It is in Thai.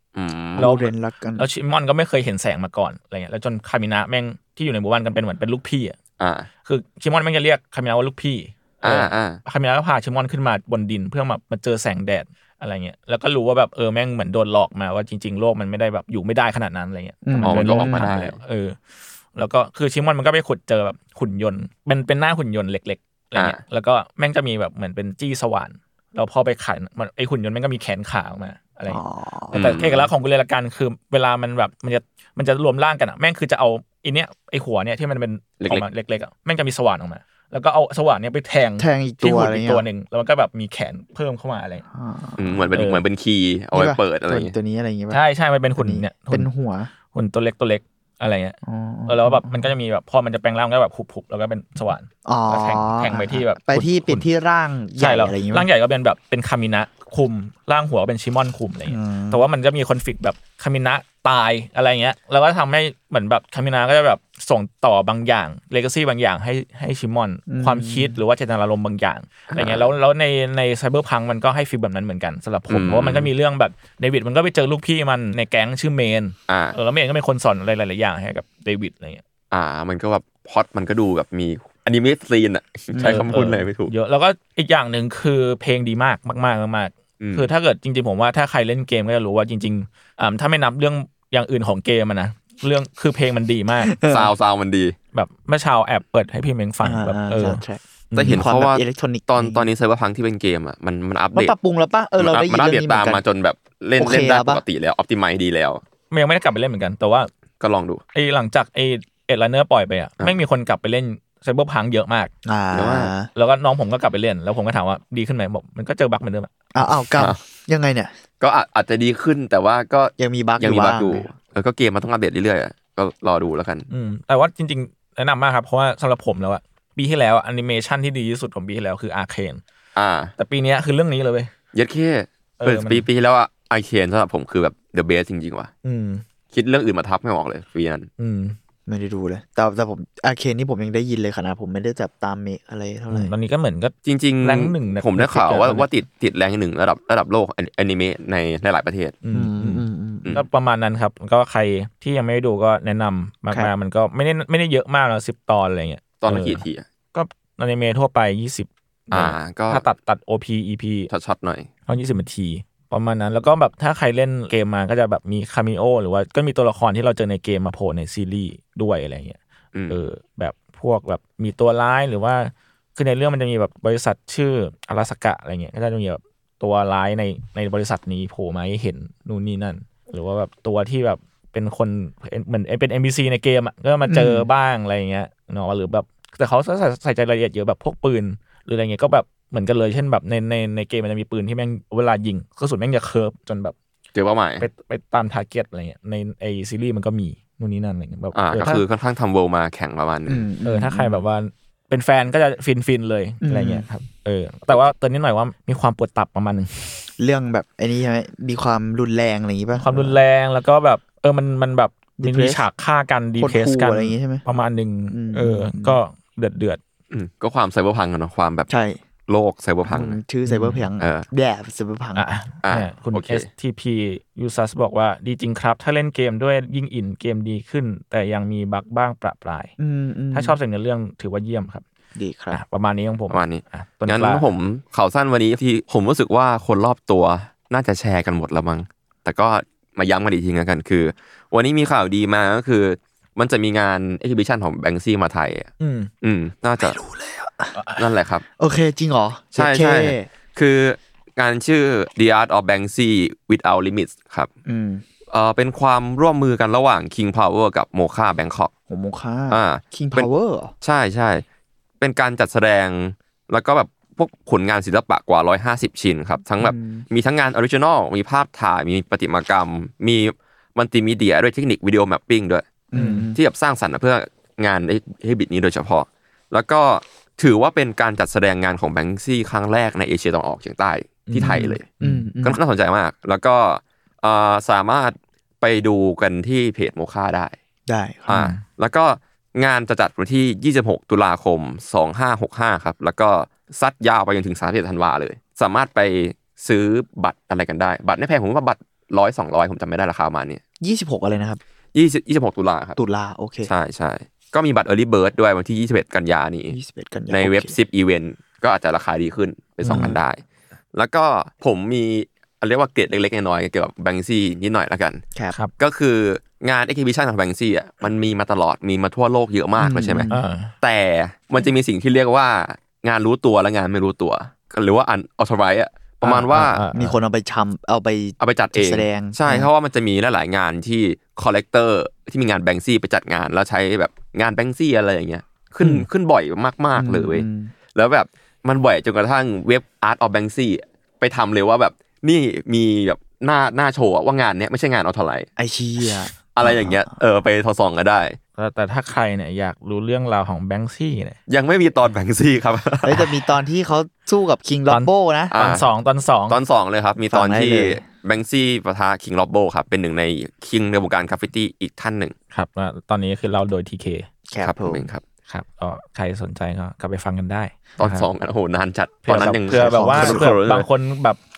อืม แล้ว เรนรักกัน แล้วชิมอนก็ไม่เคยเห็นแสงมาก่อนอะไรเงี้ยแล้วจนคามินะแม่งที่อยู่ในหมู่บ้านกันเป็นเหมือนเป็นลูกพี่อ่ะ อ่า คือชิมอนแม่งจะเรียกคามินะว่าลูกพี่เ อ่าอ่า คามินะก็พาชิมอนขึ้นมาบนดินเพื่อมามาเจอแสงแดดอะไรเงี้ยแล้วก็รู้ว่าแบบเออแม่งเหมือนโดนหลอกมาว่าจริง ๆ โลกมันไม่ได้แบบอยู่ไม่ได้ขนาดนั้นอะไรเงี้ย อืม แต่เป็ อ๋อมันก็ออกมาได้ โลที่พังทลยเออ แล้วก็คือชิมอนมันก็ไปขุดเจอแบบหุ่นยนต์เป็นเป็นหน้าหุ่นยนต์เล็กๆอะไรเงี้ยแล้วก็แม่งจะมีแบบเหมือนเป็นจี้สว่านแล้วพอไปขันมันไอหุ่นยนต์แม่งก็มีแขนขาออกมาอะไร อ๋อ เงี้ยแต่เอกลักษณ์ของกุเลลการคือ เวลามันแบบมันจะมันจะรวมร่างกันอะแม่งคือจะเอาไอเนี้ยไอหัวเนี่ยที่มันเป็นอเล็ก ๆ อกมาเล็กๆอะแม่งจะมีสว่านออกมา แล้วก็เอาสว่านเนี่ยไปแทง แทงอีก ที่ ตัว หุ่น อะไร อีก เงี้ย ตัวหนึ่งแล้วมันก็แบบมีแขนเพิ่มเข้ามาอะไร อ่า อืมเหมือนเป็น เออ เหมือนเป็นคีย์เอาไว้ นี่ปะ เปิดอะไรอย่างเงี้ย ตัวนี้อะไรอย่างเงี้ยปะ ใช่ใช่มันเป็นหุ่นเนี่ย เป็น หุ่ หัว หุ่นตัวเล็กตัวเล็กอะไรเงี้ย อ๋อ เออแล้วแบบมันก็จะมีแบบพอมันจะแปลงร่างก็แบบผุบๆแล้วก็เป็นสว่าน อ๋อ แทงแทงไปที่แบบ ไปที่ หุ่น ปิดที่ร่างใหญ่ ใช่แล้ว อะไรอย่างเงี้ย ร่างใหญ่ก็เป็นแบบเป็นคามินะคุมร่างหัวเป็นชิมอนคุมอะไรอย่างเงี้ยแต่ว่ามันจะมีคอนฟ lict แบบคามินะตายอะไรอย่างเงี้ยแล้วก็ทำให้เหมือนแบบคามินะก็จะแบบส่งต่อบางอย่างเลกาซีบางอย่างให้ให้ชิมอน ความคิดหรือว่าเจตนารมณ์บางอย่างอะไรเงี้ยแล้วแล้วในในไซเบอร์พังมันก็ให้ฟีลแบบนั้นเหมือนกันสำหรับผมเพราะว่ามันก็มีเรื่องแบบเดวิดมันก็ไปเจอลูกพี่มันในแก๊งชื่อเมน อ่า เออแล้วเมนก็เป็นคนสอนอะไรหลายๆอย่างให้กับเดวิดอะไรเงี้ย อ่า มันก็แบบพล็อตมันก็ดูแบบมีอนิเมะซีนอ่ะ ใช้คำพูดเลยไม่ถูก เยอะแล้วก็อีกอย่างหนึ่งคือเพลงดีมากมากๆมากๆ อืม คือถ้าเกิดจริงๆผมว่าถ้าใครเล่นเกมก็จะรู้ว่าจริงๆอ่าถ้าไม่นับเรื่องอย่างอื่นของเกมอะนะเรื่องคือเพลงมันดีมาก ซาวซาวมันดี แบบเมื่อเช้าแอบเปิดให้พี่เม้งฟังแบบเออ soundtrack แต่เห็น ความ เขาว่า แบบ electronic ตอนตอนนี้เซิร์ฟเวอร์พังที่เป็นเกมอ่ะมันมันอัป มัน เดต ปรับปรุงแล้วปะเออเราได้ยิ มัน นอัปเด เรื่ตองนี้ตามเหมือนกั มาน จนแบบเล่น โอเค เล่นได้ แล้ว ป ปะ กติแล้วออ t ติไมดีแล้ว มันยังไม่ได้กลับไปเล่นเหมือนกัน แต่ว่า ก็ลองดู ไอ้หลังจากไอ้เอ็ดลันเนอร์ปล่อยไปอ่ะไม่งมีคนกลับไปเล่นไซเบอร์พังเยอะมาก อ่า แต่ว่า แล้วก็น้องผมก็กลับไปเล่น แล้วผมก็ถามว่าดีขึ้นไหมบอกมันก็เจอบั๊กเหมือนเดิมอะ อ้าวอ้าวกรรม อ่ะ ยังไงเนี่ย ก็อาจอาจจะดีขึ้นแต่ว่าก็ ยังมีบั๊ก ยังมี อยู่ บั๊กอยู่ บ้าง แล้วก็เกมมันต้องอัปเดตเรื่อยๆอะก็รอดูแล้วกัน อืมแต่ว่าจริงๆ แนะนำมากครับ เพราะว่าสำหรับผมแล้วอะปีที่แล้วแอนิเมชันที่ดีที่สุดของปีที่แล้วคืออาร์เคน อ่า แต่ปีเนี้ยคือเรื่องนี้เลยเว้ย เย็ดแค่ เออ เปิด มัน ปีปีที่แล้วอะไอเคนสำหรับผมคือแบบเดอะเบสจริงๆว่ะ อืม คิดเรื่องอื่นมาทับไม่ออกเลยปีนั้น อืม ไม่ได้ดูเลย แต่แต่ผมอาเคนนี่ผมยังได้ยินเลยขนาดผมไม่ได้จับตามเมะอะไรเท่าไหร่ ตอนนี้ก็เหมือนก็ จริง แรงค์หนึ่งนะ ผมได้ข่าวว่า ใน Netflix ว่าติดติดแรงค์หนึ่งระดับระดับโลกแอนิเมะในหลายๆประเทศ อื อื ม ม อืม อืมอืม อืม ก็ประมาณนั้นครับก็ใครที่ยังไม่ได้ดูก็แนะนำมา ครั ก บ ๆมันก็ไม่ได้ไม่ได้เยอะมากแล้วสิบตอนอะไรเงี้ย ตอนละ เ กี่ทีอะ ก็อนิเมะทั่วไปยี่สิบ อ่า ก็ ถ้าตัดตัด OP EP ช็อตๆหน่อย เอายี่สิบนาที ประมาณนั้นแล้วก็แบบถ้าใครเล่นเกมมาก็จะแบบมีคาเมโอหรือว่าก็มีตัวละครที่เราเจอในเกมมาโผล่ในซีรีส์ด้วยอะไรเงี้ย อืม เออแบบพวกแบบมีตัวร้ายหรือว่าคือในเรื่องมันจะมีแบบบริษัทชื่ออาราสกะอะไรเงี้ยก็จะมีแบบตัวร้ายในในบริษัทนี้โผล่มาให้เห็นนู่นนี่นั่น หรือว่าแบบตัวที่แบบเป็นคนเหมือนเป็น NPC ในเกมอ่ะก็มาเจออบ้างอะไรเงี้ยเนาะหรือแบบแต่เขาใส่ใส่ใจรายละเอียดเยอะแบบพวกปืน หรืออะไรเงี้ยก็แบบเหมือนกันเลยเช่นแบบในในในเกมมันจะมีปืนที่แม่งเวลายิงกระสุนแม่งจะเคิร์ฟจนแบบ เจอเป้าหมาย ไปไปตามทาร์เก็ตอะไรเงี้ยในไอซีรีส์มันก็มีนู่นนี่นั่นอะไรเงี้ยแบบ อ่า เออ ก็ ถ้า คือค่อนข้างทำเวลมาแข่งประมาณหนึง เออถ้าใครแบบว่าเป็นแฟนก็จะฟินฟินๆเลย อืม อะไรเงี้ยครับเออแต่ว่าตัวนี้หน่อยว่ามีความปวดตับประมาณหนึง เรื่องแบบไอ้นี่ใช่ไหมมีความรุนแรงอะไรอย่างงี้ป่ะ ความรุนแรงแล้วก็แบบเออมันมันแบบมันมี Depress ฉากฆ่ากันดีเพส โคตรคูล กัน อะไรอย่างงี้ใช่ไหม ประมาณหนึ่ง อืม เออ ก็เดือดเดือด อืมก็ความไซเบอร์พังกันเนาะความแบบ ใช่ โลกไซเบอร์พัง ผมชื่อไซเบอร์พัง เออ แบบไซเบอร์พัง ๆอ่ะ อ่ะ เนี่ยคุณ โอเค STP Users บอกว่าดีจริงครับ ถ้าเล่นเกมด้วยยิ่งอินเกมดีขึ้น แต่ยังมีบั๊กบ้างประปราย อืมม ถ้าชอบเสียงในอเรื่องถือว่าเยี่ยมครับ ดีครับ อ่ะประมาณนี้ของผม ประมาณนี้ อ่ะต้น งั้น กล้า ผมข่าวสั้นวันนี้ที่ผมรู้สึกว่าคนรอบตัวน่าจะแชร์กันหมดละมั้งแต่ก็มาย้ำกันอีกทีแล้วกันคือ วันนี้มีข่าวดีมาก็คือ มันจะมีงานเอ็กซิบิชันของแบงซี่มาไทยอ่ะ อืม อืม น่าจะนั่นแหละครับ โอเคจริงเหรอ ใช่ โอเค ใช่คืองานชื่อ The Art of Banksy Without Limits ครับ อืม เออเป็นความร่วมมือกันระหว่าง King Power กับ Mocha Bangkok ผมโมค่า อ่า King เป็น Power เหรอ ใช่ใช่ เป็นการจัดแสดงแล้วก็แบบพวกผลงานศิลปะกว่า 150 ชิ้นครับ ทั้งแบบมีทั้งงานออริจินอล มีภาพถ่าย มีประติมากรรม มีมัลติมีเดียด้วยเทคนิควิดีโอแมปปิ้งด้วย อืม ที่แบบสร้างสรรค์มาเพื่องานเฮบิตนี้โดยเฉพาะ แล้วก็ถือว่าเป็นการจัดแสดงงานของแบงค์ซี่ครั้งแรกในเอเชียตะวันออกเฉียงใต้ที่ไทยเลย อืมอืม ก็น่าสนใจมาก แล้วก็เอ่อสามารถไปดูกันที่เพจโมค่าได้ ได้ครับ อ่าแล้วก็งานจะจัดวันที่ 26 ตุลาคม 2565 ครับ แล้วก็ซัดยาวไปจนถึง31ธันวาเลย สามารถไปซื้อบัตรอะไรกันได้ บัตรไม่แพงผมว่าบัตรร้อยสองร้อยผมจำไม่ได้ราคาประมาณนี้ ยี่สิบหกอะไรนะครับ ยี่สิบยี่สิบหกตุลาครับ ตุลาโอเค ใช่ใช่ก็มีบัตร Early Bird ด้วยวันที่ 21 กันยานี้ ยี่สิบเอ็ดกันยา ในเว็บ โอค ซิปอีเวนต์ก็อาจจะราคาดีขึ้นเป็นสองอันได้ แล้วก็ผมมีเรียกว่าเกรดเล็กๆน้อยๆเกี่ยวกับแบงซี่นิดหน่อยละกัน ครับ ครับ ก็คืองาน exhibition ของแบงซี่อ่ะมันมีมาตลอดมีมาทั่วโลกเยอะมากเลยใช่ไหม อ่า แต่มันจะมีสิ่งที่เรียกว่างานรู้ตัวและงานไม่รู้ตัว หรือว่าอันออทไรอ่ะประมาณว่า อ่ มีคนเอาไปชำเอาไป เอาไปจัดเอง จัดแสดง ใช่เพราะว่ามันจะมีหลายๆงานที่ collector ที่มีงานแบงซี่ไปจัดงานแล้วใช้แบบงานแบงซี่อะไรอย่างเงี้ยขึ้นขึ้นบ่อยมากๆเลยเว้ย อืม แล้วแบบมันบ่อยจนกระทั่งเว็บ Art of Banksy ไปทำเลยว่าแบบนี่มีแบบหน้าหน้าโชว์อะว่างานเนี้ยไม่ใช่งานออทไลท์ ไอเชีย อะไรอย่างเงี้ยเออไปทดสองกันได้ แต่แต่ถ้าใครเนี่ยอยากรู้เรื่องราวของแบงค์ซี่เนี่ย ยังไม่มีตอนแบงซี่ครับ เฮ้ยแต่มีตอนที่เขาสู้กับคิงล ต อ อน บโบนะ ตอนสองตอนสอง ตอนสองเลยครับ มีตอน ฟังได้ ที่ เลย แบงซี่ปะทะคิงล็อบโบครับ เป็นหนึ่งในคิงในวงการคาเฟ่ตี้อีกท่านหนึ่ง ครับแล้วตอนนี้คือเราโดยทีเค ครับผม เองครับ ครับก็ใครสนใจก็กลับไปฟังกันได้ ตอนะ ฮะ สองอะโอ้โหนานจัดต เผื่ อน อ นั้น แบบ ยัง เผื่อแบบว่า ขยขง เผื่อบางคนแบบ